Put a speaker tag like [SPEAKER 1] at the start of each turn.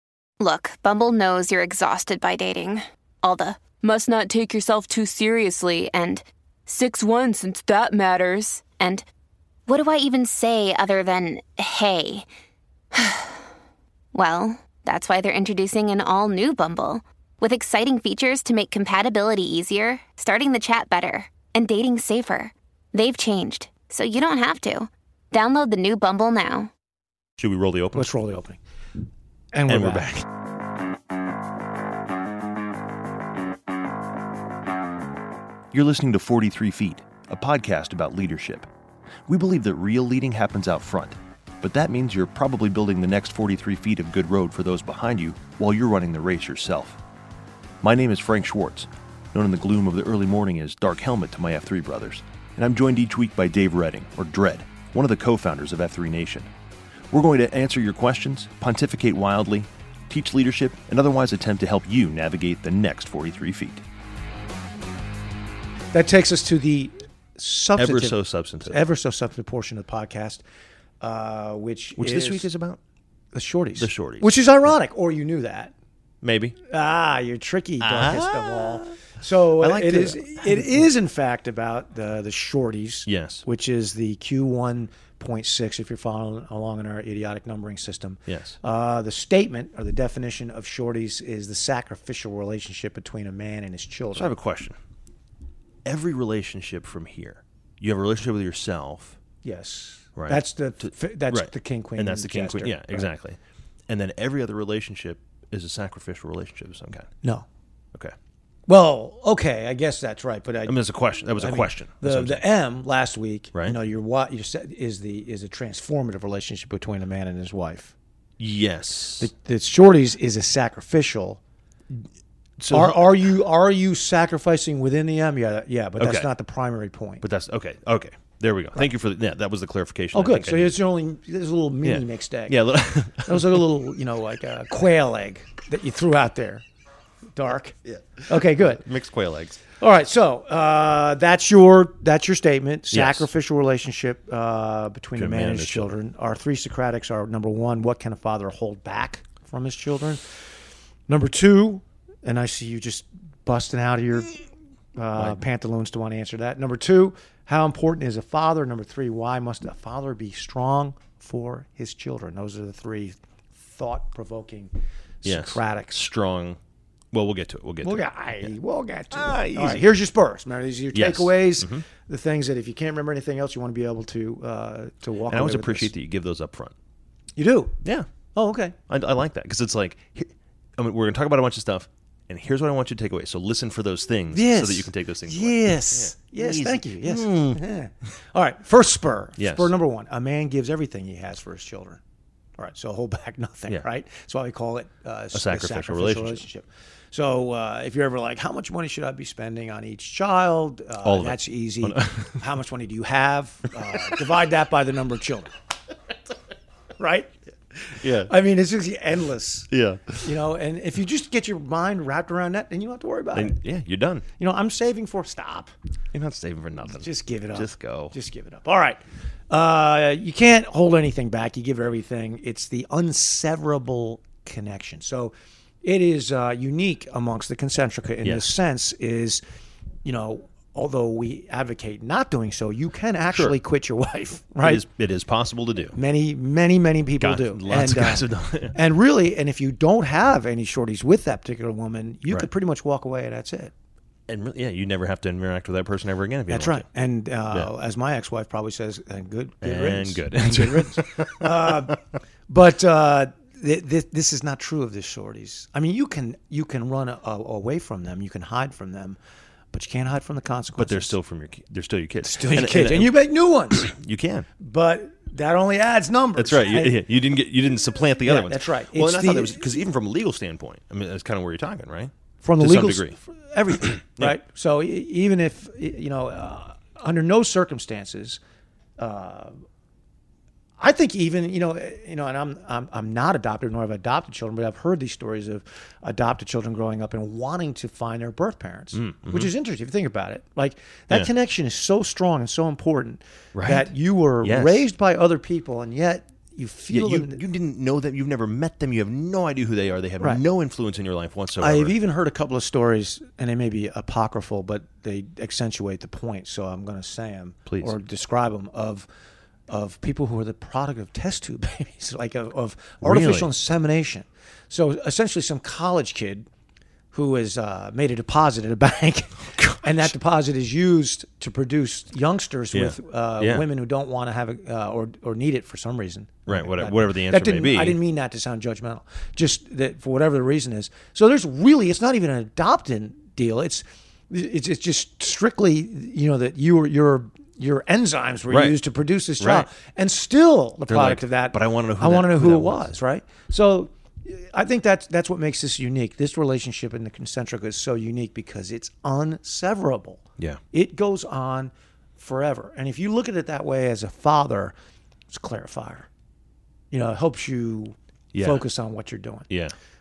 [SPEAKER 1] Look, Bumble knows you're exhausted by dating. All the must not take yourself too seriously and 6 1 since that matters. And what do I even say other than hey? well, that's why they're introducing an all new Bumble with exciting features to make compatibility easier, starting the chat better, and dating safer. They've changed, so you don't have to. Download the new Bumble now.
[SPEAKER 2] Should we roll the open?
[SPEAKER 3] Let's roll the opening. And we're,
[SPEAKER 2] And we're
[SPEAKER 3] back.
[SPEAKER 2] back. You're listening to 43 Feet, a podcast about leadership. We believe that real leading happens out front, but that means you're probably building the next 43 feet of good road for those behind you while you're running the race yourself. My name is Frank Schwartz, known in the gloom of the early morning as Dark Helmet to my F3 brothers, and I'm joined each week by Dave Redding, or Dread, one of the co founders of F3 Nation. We're going to answer your questions, pontificate wildly, teach leadership, and otherwise attempt to help you navigate the next 43 feet.
[SPEAKER 3] That takes us to the substantive,
[SPEAKER 2] Ever so substantive.
[SPEAKER 3] ever so substantive portion of the podcast, uh, which
[SPEAKER 2] Which
[SPEAKER 3] is
[SPEAKER 2] this week is about?
[SPEAKER 3] the shorties.
[SPEAKER 2] The shorties.
[SPEAKER 3] which is ironic, or you knew that.
[SPEAKER 2] Maybe.
[SPEAKER 3] Ah, you're tricky, darkest of all. So
[SPEAKER 2] Ah. I like
[SPEAKER 3] it
[SPEAKER 2] to-
[SPEAKER 3] is. It is in fact about the the shorties.
[SPEAKER 2] Yes.
[SPEAKER 3] which is the Q1.6 if you're following along in our idiotic numbering system.
[SPEAKER 2] Yes.
[SPEAKER 3] Uh, the statement or the definition of shorties is the sacrificial relationship between a man and his
[SPEAKER 2] So I have
[SPEAKER 3] children.
[SPEAKER 2] a question. Every relationship from here, you have a relationship with yourself.
[SPEAKER 3] yes,
[SPEAKER 2] Right.
[SPEAKER 3] That's the that's
[SPEAKER 2] Right.
[SPEAKER 3] the king queen
[SPEAKER 2] And that's the king
[SPEAKER 3] gesture.
[SPEAKER 2] queen. Yeah,
[SPEAKER 3] Right.
[SPEAKER 2] exactly. And then every other relationship is a sacrificial relationship of some kind.
[SPEAKER 3] No.
[SPEAKER 2] Okay.
[SPEAKER 3] Well, okay, I guess that's right, but I,
[SPEAKER 2] I mean, that's a question. That was a
[SPEAKER 3] I mean,
[SPEAKER 2] question. That's
[SPEAKER 3] The
[SPEAKER 2] what I'm
[SPEAKER 3] the M last week,
[SPEAKER 2] Right.
[SPEAKER 3] you know, your what you said is the is a transformative relationship between a man and his wife.
[SPEAKER 2] saying. yes.
[SPEAKER 3] The, the shorties is a sacrificial.
[SPEAKER 2] so,
[SPEAKER 3] are are you are you sacrificing within the M? Yeah, yeah, but that's
[SPEAKER 2] Okay.
[SPEAKER 3] not the primary point.
[SPEAKER 2] but that's okay. Okay. There we go. Thank you for the, yeah, that was the clarification.
[SPEAKER 3] oh,
[SPEAKER 2] I
[SPEAKER 3] good.
[SPEAKER 2] think I
[SPEAKER 3] So
[SPEAKER 2] needed.
[SPEAKER 3] it's your only there's a little mini
[SPEAKER 2] Yeah.
[SPEAKER 3] mixed egg.
[SPEAKER 2] Yeah.
[SPEAKER 3] that was like a little you know like a quail egg that you threw out there. Dark. Yeah. Okay. Good.
[SPEAKER 2] Mixed quail eggs.
[SPEAKER 3] All right, so uh, that's your that's your statement.
[SPEAKER 2] Yes.
[SPEAKER 3] Sacrificial relationship uh, between a man, and his children. Our three Socratics are number one: what can a father hold back from his children? Number two, and I see you just busting out of your uh, pantaloons to want to answer that. Number two, how important is a father? Number three, why must a father be strong for his children? Those are the three thought-provoking
[SPEAKER 2] Yes.
[SPEAKER 3] Socratics.
[SPEAKER 2] Strong. Well, we'll get to it. We'll get
[SPEAKER 3] We'll
[SPEAKER 2] to
[SPEAKER 3] get, aye, we'll get to it.
[SPEAKER 2] Ah,
[SPEAKER 3] All right,
[SPEAKER 2] easy.
[SPEAKER 3] here's your Spurs. Remember, these are your
[SPEAKER 2] Yes. Mm-hmm.
[SPEAKER 3] takeaways, the things that if you can't remember anything else, you want to be able to uh, to walk.
[SPEAKER 2] it. And I
[SPEAKER 3] away
[SPEAKER 2] always
[SPEAKER 3] with
[SPEAKER 2] appreciate
[SPEAKER 3] this.
[SPEAKER 2] that you give those up front.
[SPEAKER 3] You do.
[SPEAKER 2] Yeah.
[SPEAKER 3] Oh, okay.
[SPEAKER 2] I, I like that because it's like, he- I mean, we're going to talk about a bunch of stuff, and here's what I want you to take away. So listen for those things so that you can take those things away.
[SPEAKER 3] Yes. Yes.
[SPEAKER 2] Easy. Hmm.
[SPEAKER 3] Thank you. Yes. Yeah. All right. First spur.
[SPEAKER 2] Yes.
[SPEAKER 3] Spur number one. A man gives everything he has for his children. All right. So hold back nothing.
[SPEAKER 2] Yeah.
[SPEAKER 3] Right. That's why we call it uh, a
[SPEAKER 2] sacrificial relationship.
[SPEAKER 3] So uh, if you're ever like, how much money should I be spending on each child? Uh,
[SPEAKER 2] All of it. Oh,
[SPEAKER 3] that's easy. how much money do you have? Uh, divide that by the number of children. Right.
[SPEAKER 2] Yeah.
[SPEAKER 3] I mean, it's just endless.
[SPEAKER 2] yeah.
[SPEAKER 3] You know, and if you just get your mind wrapped around that, then you don't have to worry about it.
[SPEAKER 2] And yeah, you're done.
[SPEAKER 3] You know, I'm saving for stop.
[SPEAKER 2] You're not saving for nothing.
[SPEAKER 3] Just give it up.
[SPEAKER 2] Just go.
[SPEAKER 3] Just give it up. All right. Uh, you can't hold anything back. You give everything. It's the unseverable connection. So it is uh, unique amongst the Concentrica in
[SPEAKER 2] Yes.
[SPEAKER 3] this sense is, you know, although we advocate not doing so, you can actually quit your wife, right?
[SPEAKER 2] It is, it is possible to do.
[SPEAKER 3] Many, many, many people
[SPEAKER 2] Guys-
[SPEAKER 3] do.
[SPEAKER 2] lots of
[SPEAKER 3] and, uh,
[SPEAKER 2] guys have done-
[SPEAKER 3] and really, and if you don't have any shorties with that particular woman, you
[SPEAKER 2] Right.
[SPEAKER 3] could pretty much walk away and that's it.
[SPEAKER 2] And really, yeah, you never have to interact with that person ever again. If you
[SPEAKER 3] That's
[SPEAKER 2] don't
[SPEAKER 3] right.
[SPEAKER 2] want
[SPEAKER 3] And uh, as my ex-wife probably says, and good, good
[SPEAKER 2] And
[SPEAKER 3] riddance.
[SPEAKER 2] good.
[SPEAKER 3] And good riddance. Uh, but uh, th- th- this is not true of the shorties. I mean, you can you can run a- a- away from them, you can hide from them, but you can't hide from the
[SPEAKER 2] to. But
[SPEAKER 3] consequences.
[SPEAKER 2] they're still from your. ki- They're still your kids.
[SPEAKER 3] still your kids, and, you make new ones.
[SPEAKER 2] you can.
[SPEAKER 3] but That only adds numbers.
[SPEAKER 2] That's right. You,
[SPEAKER 3] I-
[SPEAKER 2] yeah, you didn't get you didn't supplant the other ones.
[SPEAKER 3] that's right.
[SPEAKER 2] Well,
[SPEAKER 3] It's
[SPEAKER 2] and I thought
[SPEAKER 3] the-
[SPEAKER 2] that was because even from a legal standpoint, I mean, that's kind of where you're talking, right?
[SPEAKER 3] from the
[SPEAKER 2] to
[SPEAKER 3] legal
[SPEAKER 2] some degree.
[SPEAKER 3] s- everything, right? So e- even if e- you know, uh, under no circumstances, uh, I think even you know, eh, you know, and I'm I'm I'm not adopted nor have I adopted children, but I've heard these stories of adopted children growing up and wanting to find their birth parents, which is interesting. If you think about it, like that
[SPEAKER 2] Mm, mm-hmm. Yeah.
[SPEAKER 3] connection is so strong and so important
[SPEAKER 2] Right.
[SPEAKER 3] that you were
[SPEAKER 2] Yes.
[SPEAKER 3] raised by other people and yet you
[SPEAKER 2] Yeah,
[SPEAKER 3] feel
[SPEAKER 2] you,
[SPEAKER 3] in-
[SPEAKER 2] you didn't know them. You've never met them. You have no idea who they are. They have
[SPEAKER 3] Right.
[SPEAKER 2] no influence in your life whatsoever.
[SPEAKER 3] I've even heard a couple of stories, and they may be apocryphal, but they accentuate the point. So I'm going to say them,
[SPEAKER 2] Please.
[SPEAKER 3] or describe them of of people who are the product of test tube babies, like of, of artificial
[SPEAKER 2] Really?
[SPEAKER 3] insemination. So essentially, some college kid who has uh, made a deposit at a bank, and that deposit is used to produce youngsters
[SPEAKER 2] Yeah.
[SPEAKER 3] with uh,
[SPEAKER 2] Yeah.
[SPEAKER 3] women who don't want to have a, uh, or or need it for some reason.
[SPEAKER 2] Right, whatever-
[SPEAKER 3] That-
[SPEAKER 2] whatever the
[SPEAKER 3] that
[SPEAKER 2] answer may
[SPEAKER 3] didn't-
[SPEAKER 2] be.
[SPEAKER 3] I didn't mean that to sound judgmental. Just that for whatever the reason is. So there's really it's not even an adopting deal. It's it's, it's just strictly you know that your your your enzymes were
[SPEAKER 2] Right.
[SPEAKER 3] used to produce this
[SPEAKER 2] Right.
[SPEAKER 3] child, and still the product
[SPEAKER 2] like,
[SPEAKER 3] of that.
[SPEAKER 2] "But I wanna know who
[SPEAKER 3] I want to
[SPEAKER 2] that-
[SPEAKER 3] know
[SPEAKER 2] who
[SPEAKER 3] who
[SPEAKER 2] that
[SPEAKER 3] it
[SPEAKER 2] was."
[SPEAKER 3] was, right? So. I think that's that's what makes this unique. This relationship in the concentric is so unique because it's unseverable.
[SPEAKER 2] Yeah.
[SPEAKER 3] It goes on forever. And if you look at it that way as a father, it's a clarifier. You know, it helps you
[SPEAKER 2] Yeah.
[SPEAKER 3] focus on what you're doing.
[SPEAKER 2] yeah,